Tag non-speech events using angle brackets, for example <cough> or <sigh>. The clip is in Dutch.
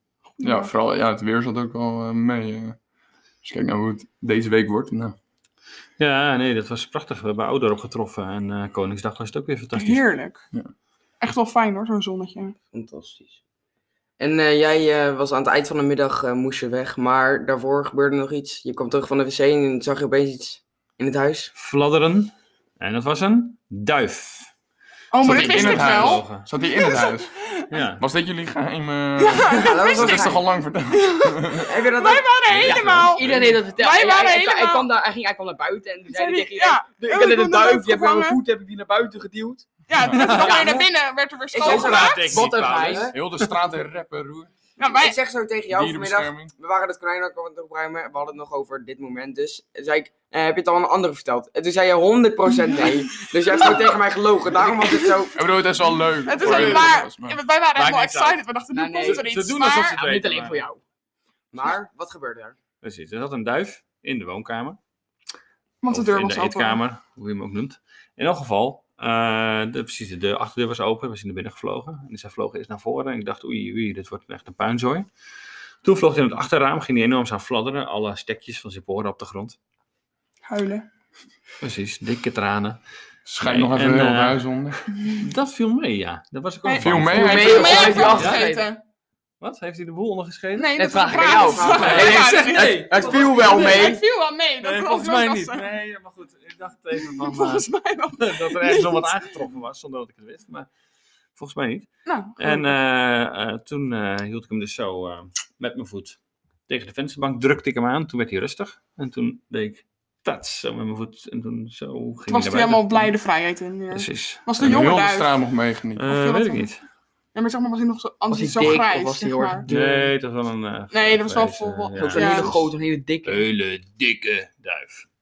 Ja, vooral ja, het weer zat ook wel eh, mee. eh. Dus kijk nou hoe het deze week wordt. Nou, Ja, nee, dat was prachtig. We hebben Oudorp getroffen en eh, Koningsdag was het ook weer fantastisch. Heerlijk. Ja. Echt wel fijn hoor, zo'n zonnetje. Oh, Fantastisch. En eh, jij eh, was aan het eind van de middag, eh, moest je weg, maar daarvoor gebeurde nog iets. Je kwam terug van de wc en zag je opeens iets in het huis. Fladderen. En dat was een duif. Oh, maar Zat dit hij wist in ik het huis? wel. Zat hij in het huis? Ja. Was dit jullie geheim? eh, Ja, dat was Dat wel is toch al geheim. lang verteld? Heb je dat Wij ook? waren helemaal... Iedereen deed dat vertelde. Wij En waren hij, hij, hij, helemaal- kwam daar, hij, ging, hij kwam naar buiten en toen zei Zei hij die- tegen iedereen, ja, "De- oh, ik ben ik een ben er duif, je hebt opgevangen." mijn voet, heb ik die naar buiten geduwd. Ja, toen kwam Ja, hij naar hoor. binnen, werd er weer Ik zeg zo schoongemaakt. Techniek, Wat een Paulus. geheim. Heel de straat in rep en roer. Ja, wij, Ik zeg zo tegen jou vanmiddag. Dierenbescherming. We waren dat konijn ook aan het opruimen. We hadden het nog over dit moment. Dus zei ik, eh, heb je het al aan een andere verteld? En toen zei je 100% <laughs> nee. dus jij hebt gewoon tegen mij gelogen. Daarom was het zo. Ik bedoel, het is wel leuk. het is voor een jullie maar, jongens, maar- wij waren helemaal niks excited. We dachten, nu Nou, nee, komt er ze- iets. ze doen maar... alsof ze- Nou, niet alleen voor jou. Maar wat gebeurde er? Precies, er zat een duif in de woonkamer. Want de Of deur in was de open. eetkamer, hoe je hem ook noemt. In elk geval, eh, de, precies, de deur- achterdeur was open, we zijn naar binnen gevlogen. En zij vlogen eerst naar voren en ik dacht, oei, oei, dit wordt echt een puinzooi. Toen vloog hij in het achterraam, ging hij enorm aan fladderen, alle stekjes van zijn poren op de grond. Huilen. Precies, dikke tranen. Schijn Nee, nog even en, heel het eh, huis onder. Dat viel mee, ja. Dat was ik ook Nee, bang viel voor. mee? Maar mee, Of jij heeft hebt hij afgegeten. Wat? Heeft hij de boel ondergeschreven? Nee, Dat dat was vraag ik aan jou. gratis. <laughs> Nee, Wij nee, waren zeg niet- nee. Het viel wel Het mee. viel wel mee, dat Nee, klopt. volgens wel, mij dat niet. ze- Nee, maar goed, ik dacht even <laughs> van... eh, <laughs> Volgens mij wel. dat er ergens nog wat Niet. aangetroffen was, zonder dat ik het wist. Maar volgens mij niet. Nou, En eh, eh, toen eh, hield ik hem dus zo eh, met mijn voet tegen de vensterbank, drukte ik hem aan. Toen werd hij rustig. En toen deed ik tats zo met mijn voet. En toen zo ging toen was hij hij naar helemaal buiten. blij de vrijheid in. ja. Precies. Was de Heel jonge de duif. straat nog meegenieten. Eh, viel dat weet ik dan? niet. Ja, maar zeg maar, was hij nog zo, anders Was was zo hij dik of grijs, was hij zeg heel erg maar. dun? Nee, het was wel een... eh, Nee, dat was wel grijze, vol- ja. Ook Zo'n Ja. hele grote, een hele dikke. Hele dikke duif.